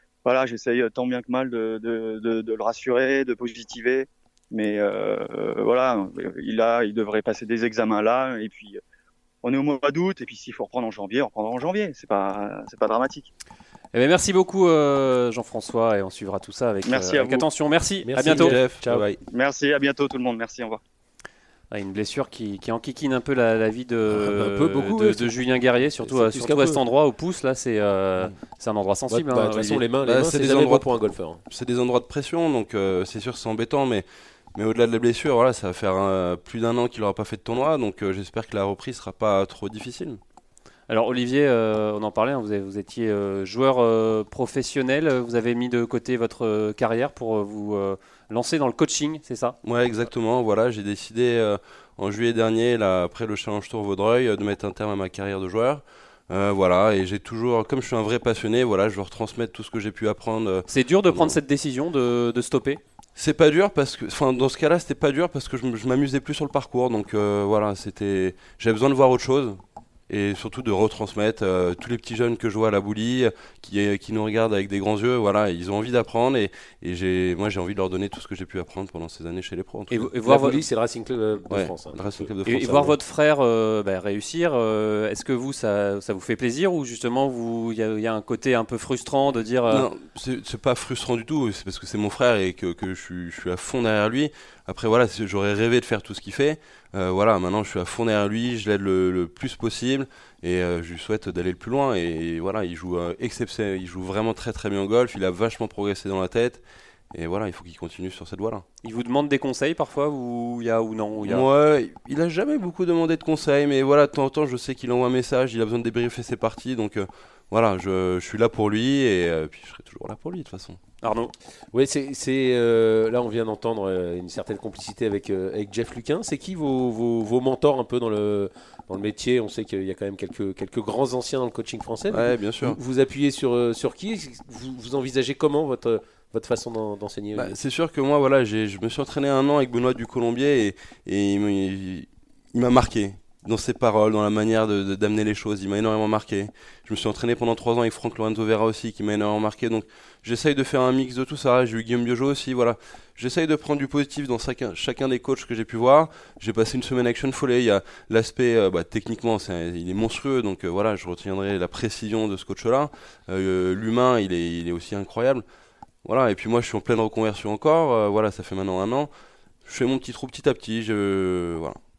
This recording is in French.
voilà j'essaye tant bien que mal de, de, de, de le rassurer de positiver mais euh, voilà il a il devrait passer des examens là et puis on est au mois d'août et puis s'il faut reprendre en janvier, on reprendra en janvier. C'est pas, c'est pas dramatique. Eh ben, merci beaucoup euh, Jean-François et on suivra tout ça avec, Merci euh, à avec vous. attention. Merci, Merci, à bientôt. Jeff. Ciao. Bye bye. Merci, à bientôt tout le monde. Merci, au revoir. Ah, une blessure qui, qui enquiquine un peu la, la vie de, Un peu, beaucoup, de, ouais, Julien Guerrier, surtout, à, plus surtout à cet endroit au pouce. Là, c'est euh, c'est un endroit Bah, sensible. bah, hein, de toute façon, Olivier. les mains, les Bah, mains, c'est des endroits pour un golfeur. hein. C'est des endroits de pression, donc euh, c'est sûr que c'est embêtant, mais, mais au-delà de la blessure, voilà, ça va faire euh, plus d'un an qu'il n'aura pas fait de tournoi, donc euh, j'espère que la reprise sera pas trop difficile. Alors Olivier, euh, on en parlait, hein, vous, avez- vous étiez euh, joueur euh, professionnel, vous avez mis de côté votre euh, carrière pour euh, vous lancer dans le coaching, c'est ça? Ouais, exactement. Voilà, j'ai décidé euh, en juillet dernier, là, après le Challenge Tour Vaudreuil, euh, de mettre un terme à ma carrière de joueur. Euh, voilà, et j'ai toujours, comme je suis un vrai passionné, voilà, je veux retransmettre tout ce que j'ai pu apprendre. C'est dur de prendre cette décision de, de stopper? C'est pas dur parce que, enfin, dans ce cas-là, c'était pas dur parce que je, m'amusais plus sur le parcours, donc euh, voilà, c'était, j'avais besoin de voir autre chose et surtout de retransmettre euh, tous les petits jeunes que je vois à la boulie, qui, qui nous regardent avec des grands yeux, voilà, ils ont envie d'apprendre et, et j'ai, moi, j'ai envie de leur donner tout ce que j'ai pu apprendre pendant ces années chez les pros. et, voir, vo- Boulie, c'est le Racing Club de Ouais, France. hein. le Racing Club de et- France. et ça, voir ouais. votre frère euh, bah, réussir, euh, est-ce que vous, ça, ça vous fait plaisir ou justement vous- il y, a- il y a un côté un peu frustrant de dire euh, Non, c'est pas frustrant du tout, c'est parce que c'est mon frère et que, que je, suis, je suis à fond derrière lui. Après, voilà, j'aurais rêvé de faire tout ce qu'il fait. Euh, voilà, maintenant je suis à fond derrière lui, je l'aide le, le plus possible et euh, je lui souhaite d'aller le plus loin. Et, voilà, il joue euh, exceptionnel, il joue vraiment très très bien au golf, il a vachement progressé dans la tête. Et voilà, il faut qu'il continue sur cette voie-là. il vous demande des conseils parfois ou il y a ou non ou il y a- Moi, il a jamais beaucoup demandé de conseils, mais voilà, de temps en temps, je sais qu'il envoie un message, il a besoin de débriefer ses parties, donc euh, voilà, je, je suis là pour lui et euh, puis je serai toujours là pour lui de toute façon. Arnaud Oui, c'est c'est, euh, là on vient d'entendre euh, une certaine complicité avec, euh, avec Jeff Luquin. C'est qui vos, vos, vos mentors un peu dans le, dans le métier? On sait qu'il y a quand même quelques, quelques grands anciens dans le coaching français. Ouais, bien sûr. Vous, vous appuyez sur, sur qui? Vous, vous envisagez comment votre, votre façon d'en- d'enseigner? Bah, c'est sûr que moi, voilà, j'ai- je me suis entraîné un an avec Benoît du Colombier et, et il, me- il- il m'a marqué dans ses paroles, dans la manière d'amener les choses. Il m'a énormément marqué. Je me suis entraîné pendant trois ans avec Franck Lorenzo Vera aussi, qui m'a énormément marqué. Donc, j'essaye de faire un mix de tout ça. J'ai eu Guillaume Biojo aussi. Voilà, j'essaye de prendre du positif dans chacun, des coachs que j'ai pu voir. J'ai passé une semaine Sean Foley. Il y a l'aspect, euh, bah, techniquement, il est monstrueux. Donc, euh, voilà, je retiendrai la précision de ce coach-là. Euh, L'humain, il est, il est aussi incroyable. Voilà, et puis moi je suis en pleine reconversion encore, voilà, ça fait maintenant un an. Je fais mon petit trou petit à petit, je voilà.